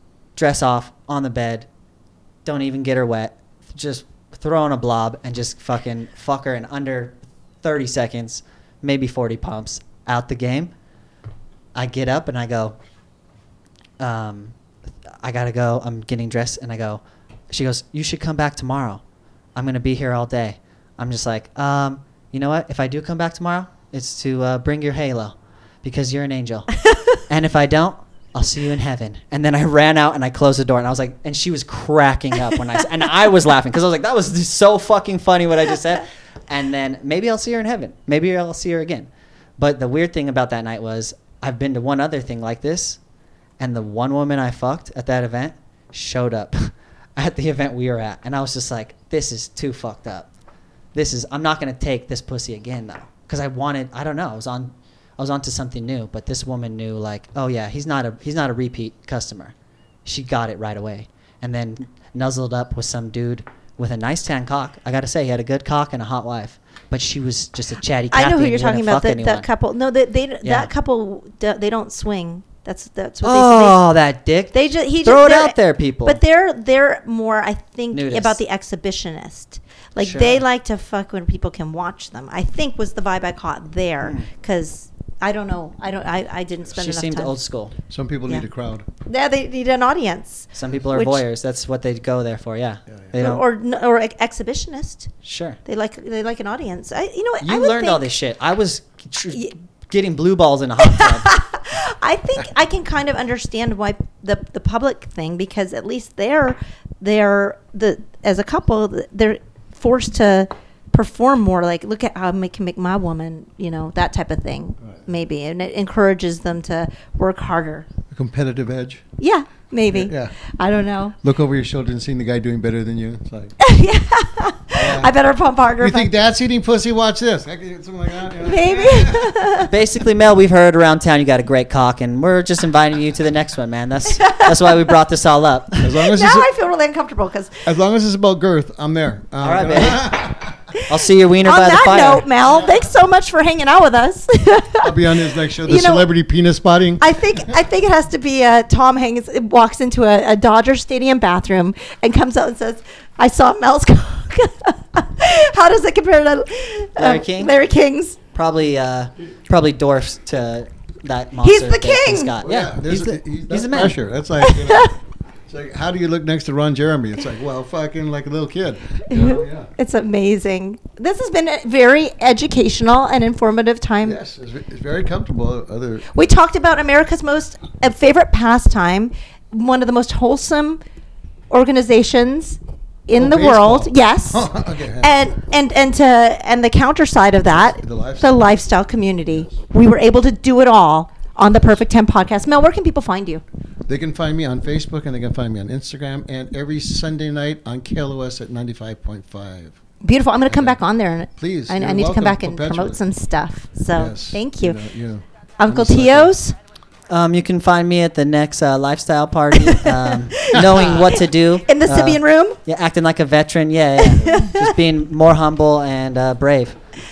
Dress off on the bed, don't even get her wet. Just throw in a blob and just fucking fuck her in under 30 seconds, maybe 40 pumps out the game. I get up and I go, um, I gotta go. I'm getting dressed and I go. She goes, you should come back tomorrow. I'm gonna be here all day. I'm just like, um, you know what? If I do come back tomorrow, it's to uh, bring your halo, because you're an angel. and if I don't, I'll see you in heaven. And then I ran out and I closed the door and I was like, and she was cracking up when I s- and I was laughing because I was like, that was just so fucking funny what I just said. And then maybe I'll see her in heaven. Maybe I'll see her again. But the weird thing about that night was I've been to one other thing like this, and the one woman I fucked at that event showed up at the event we were at, and I was just like, this is too fucked up. This is I'm not gonna take this pussy again though, because I wanted I don't know I was on I was onto something new, but this woman knew like oh yeah he's not a he's not a repeat customer. She got it right away, and then nuzzled up with some dude with a nice tan cock. I gotta say he had a good cock and a hot wife, but she was just a chatty. I know who Cathy you're and talking wouldn't about. fuck That, anyone. that couple. No, they, they Yeah. that couple. d- They don't swing. That's that's what Oh, that dick! they just he just, throw it they're- out there, people. But they're they're more I think Nudist. about the exhibitionist. Like Sure. they like to fuck when people can watch them. I think was the vibe I caught there because I don't know. I don't. I, I didn't spend Hmm. she enough seemed time. old school. Some people Yeah. need a crowd. Yeah, they need an audience. Some people are Which- voyeurs. That's what they go there for. Yeah, Yeah, yeah. they don't. or n- or ex- exhibitionist. sure. They like they like an audience. I you know what, You I would learned all think- this shit. I was tr- Ye- getting blue balls in a hot tub. I think I can kind of understand why the the public thing because at least they're they're the as a couple they're forced to perform more like look at how I can make my woman you know that type of thing Right. maybe and it encourages them to work harder A competitive edge. yeah maybe Yeah. I don't know Look over your shoulder and seeing the guy doing better than you. It's like, yeah. I better pump harder you if I- think that's eating pussy? Watch this. I can- Something like that. you know. maybe Basically, Mel, we've heard around town you got a great cock, and we're just inviting you to the next one, man. That's that's why we brought this all up. As long as, now it's, I feel really uncomfortable because as long as it's about girth, I'm there. Um, All right, baby. I'll see your wiener on by the that fire. note Mel thanks so much for hanging out with us I'll be on his next show, the You know- celebrity penis spotting. I think I think it has to be uh, Tom Hanks walks into a, a Dodger Stadium bathroom and comes out and says, "I saw Mel's cock." How does it compare to uh, Larry King? Larry King's. probably uh, probably dwarfs to that monster. the that he's king! got. Well, Yeah, Oh, there's he's, a- the, he- he's, that's the man. Pressure. That's like, you know, it's like, how do you look next to Ron Jeremy? It's like, well, fucking like a little kid. You know, yeah. It's amazing. This has been a very educational and informative time. Yes, it's, ve- it's very comfortable. Other We talked about America's most uh, favorite pastime, one of the most wholesome organizations in Oh, the baseball. world. Yes. Okay. And and and to and the counter side of that, The lifestyle. lifestyle community. We were able to do it all on the Perfect 10 podcast. Mel, where can people find you? They can find me on Facebook and they can find me on Instagram and every Sunday night on KLOS at 95.5. Beautiful. I'm going to come back on there. And Please, I, I you're need to come welcome back and perpetually. promote some stuff. So Yes, thank you. know, yeah. Uncle I'm a sucker. Tio's. Um, you can find me at the next uh, lifestyle party, um, knowing what to do In the uh, Sibian room? Yeah, acting like a veteran. Yeah, yeah. just being more humble and uh, brave.